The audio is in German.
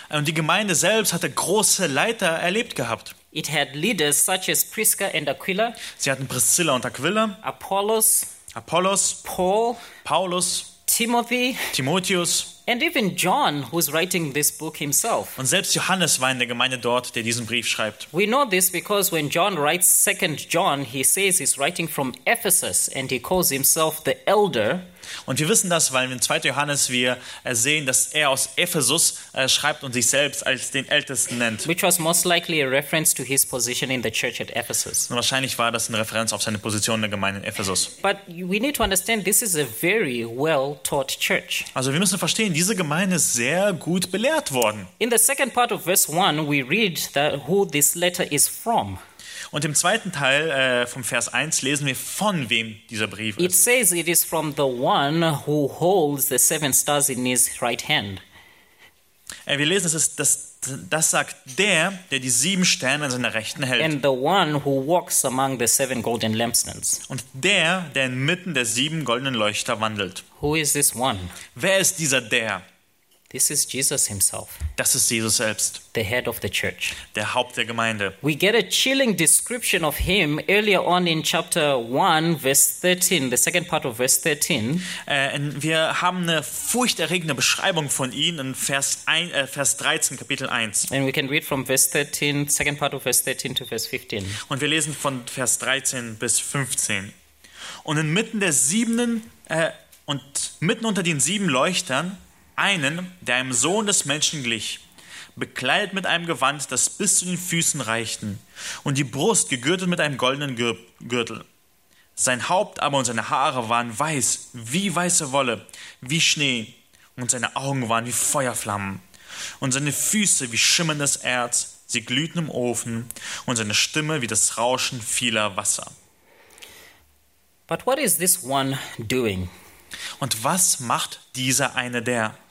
Äh, Und die Gemeinde selbst hatte große Leiter erlebt gehabt. It had leaders such as Prisca and Aquila, Sie hatten Priscilla und Aquila, Apollos, Apollos, Paul, Paulus, Timothy, Timotheus And even John, who's writing this book himself, Und selbst Johannes war in der Gemeinde dort, der diesen Brief schreibt. we know this because when John writes Second John, he says he's writing from Ephesus and he calls himself the elder. Und wir wissen das, weil in 2. Johannes wir äh, sehen, dass er aus Ephesus äh, schreibt und sich selbst als den Ältesten nennt. which was most likely a reference to his position in the church at Ephesus. Und wahrscheinlich war das eine Referenz auf seine Position in der Gemeinde in Ephesus. But we need to understand this is a very well taught church. Also wir müssen verstehen, diese Gemeinde ist sehr gut belehrt worden. In the second part of verse 1, we read that who this letter is from. Und im zweiten Teil äh, vom Vers 1 lesen wir, von wem dieser Brief It ist. says it is from the one who holds the seven stars in his right hand. Äh, wir lesen, es ist, das, das sagt der, der die sieben Sterne in seiner Rechten hält. And the one who walks among the seven golden lampstands. Und der, der inmitten der sieben goldenen Leuchter wandelt. Who is this one? Wer ist dieser der? This is Jesus himself, Das ist Jesus selbst, the head of the church. der Haupt der Gemeinde. We get a chilling description of him earlier on in chapter 1, verse 13, the second part of verse 13. Äh, wir haben eine furchterregende Beschreibung von ihm in Vers, ein, äh, Vers 13, Kapitel 1. And we can read from verse 13, second part of verse 13 to verse 15. Und wir lesen von Vers 13 bis 15. Und inmitten der siebenen, äh, und mitten unter den sieben Leuchtern, einen, der einem Sohn des Menschen glich, bekleidet mit einem Gewand, das bis zu den Füßen reichten, und die Brust gegürtet mit einem goldenen Gür- Gürtel. Sein Haupt aber und seine Haare waren weiß, wie weiße Wolle, wie Schnee, und seine Augen waren wie Feuerflammen, und seine Füße wie schimmerndes Erz, sie glühten im Ofen, und seine Stimme wie das Rauschen vieler Wasser. But what is this one doing? Und was macht dieser eine der?